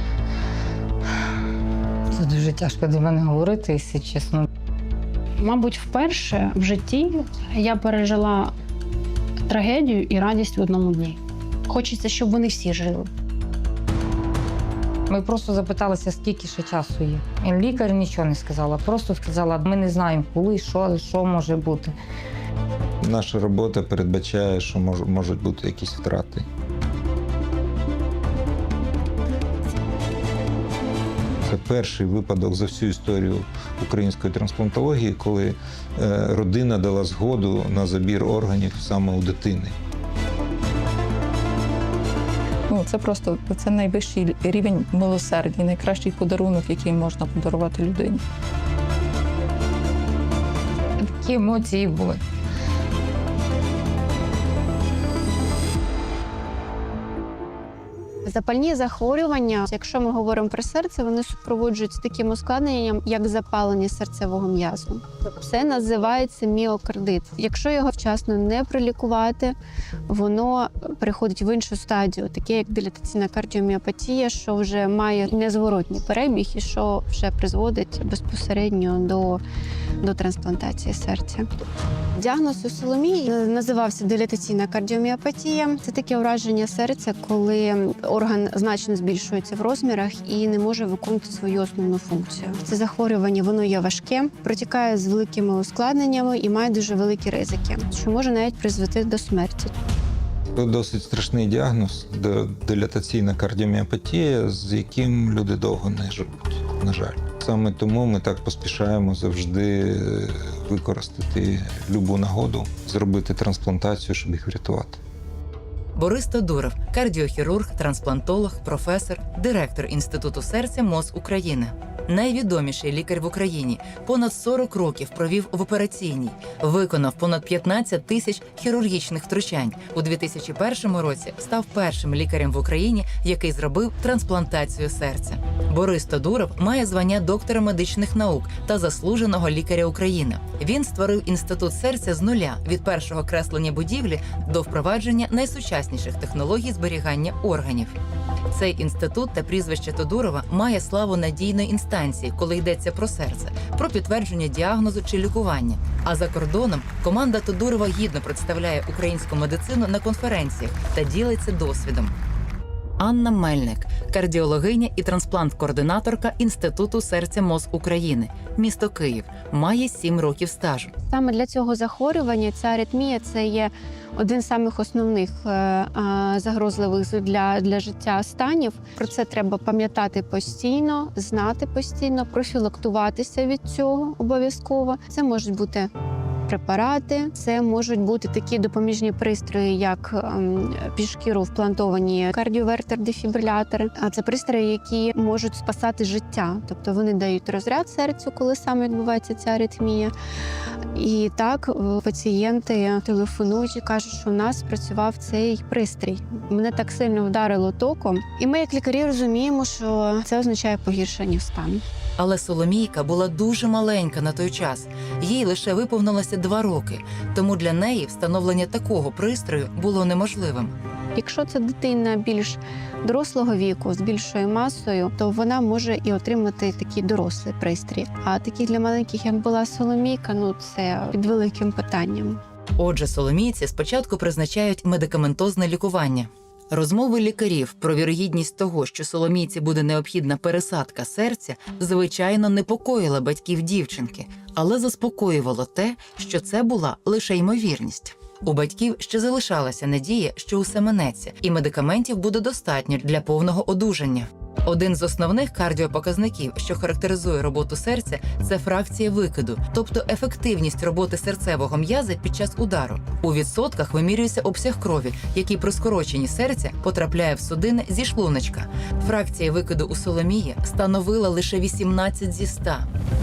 Це дуже тяжко до мене говорити, якщо чесно. Мабуть, вперше в житті я пережила трагедію і радість в одному дні. Хочеться, щоб вони всі жили. Ми просто запиталися, скільки ще часу є. І лікар нічого не сказала, просто сказала, ми не знаємо, коли, що, що може бути. Наша робота передбачає, що мож- можуть бути якісь втрати. Це перший випадок за всю історію української трансплантології, коли е, родина дала згоду на забір органів саме у дитини. Ну, це просто це найвищий рівень милосердя, найкращий подарунок, який можна подарувати людині. Такі емоції були. Запальні захворювання, якщо ми говоримо про серце, вони супроводжуються таким ускладненням, як запалення серцевого м'язу. Це називається міокардит. Якщо його вчасно не пролікувати, воно переходить в іншу стадію, таке як дилатаційна кардіоміопатія, що вже має незворотній перебіг і що вже призводить безпосередньо до, до трансплантації серця. Діагноз у Соломії називався дилатаційна кардіоміопатія. Це таке ураження серця, коли орган значно збільшується в розмірах і не може виконувати свою основну функцію. Це захворювання воно є важке, протікає з великими ускладненнями і має дуже великі ризики, що може навіть призвести до смерті. Досить страшний діагноз д- дилатаційна кардіоміопатія, з яким люди довго не живуть, на жаль. Саме тому ми так поспішаємо завжди використати любу нагоду, зробити трансплантацію, щоб їх врятувати. Борис Тодуров, кардіохірург, трансплантолог, професор, директор Інституту серця МОЗ України. Найвідоміший лікар в Україні понад 40 років провів в операційній, виконав понад 15 тисяч хірургічних втручань. У 2001 році став першим лікарем в Україні, який зробив трансплантацію серця. Борис Тодуров має звання доктора медичних наук та заслуженого лікаря України. Він створив інститут серця з нуля від першого креслення будівлі до впровадження найсучасніших технологій зберігання органів. Цей інститут та прізвище Тодурова має славу надійної інстанції, коли йдеться про серце, про підтвердження діагнозу чи лікування. А за кордоном команда Тодурова гідно представляє українську медицину на конференціях та ділиться досвідом. Анна Мельник, кардіологиня і трансплант-координаторка Інституту серця МОЗ України, місто Київ, має 7 років стажу. Саме для цього захворювання ця аритмія це є один з самих основних е, е, загрозливих для, для життя станів. Про це треба пам'ятати постійно, знати постійно, профілактуватися від цього обов'язково. Це можуть бути. Препарати це можуть бути такі допоміжні пристрої, як ем, під шкіру вплантовані кардіовертер-дефібрилятори. А це пристрої, які можуть спасати життя, тобто вони дають розряд серцю, коли саме відбувається ця аритмія. І так е, пацієнти телефонують і кажуть, що у нас працював цей пристрій. Мене так сильно вдарило током. І ми, як лікарі, розуміємо, що це означає погіршення стану. Але Соломійка була дуже маленька на той час. Їй лише виповнилося два роки, тому для неї встановлення такого пристрою було неможливим. Якщо це дитина більш дорослого віку з більшою масою, то вона може і отримати такий дорослий пристрій. А такі для маленьких, як була Соломійка, ну це під великим питанням. Отже, соломійці спочатку призначають медикаментозне лікування. Розмови лікарів про вірогідність того, що соломійці буде необхідна пересадка серця, звичайно, непокоїла батьків дівчинки, але заспокоювало те, що це була лише ймовірність. У батьків ще залишалася надія, що усе минеться, і медикаментів буде достатньо для повного одужання. Один з основних кардіопоказників, що характеризує роботу серця, це фракція викиду, тобто ефективність роботи серцевого м'яза під час удару. У відсотках вимірюється обсяг крові, який при скороченні серця потрапляє в судини зі шлуночка. Фракція викиду у Соломії становила лише 18 зі 100.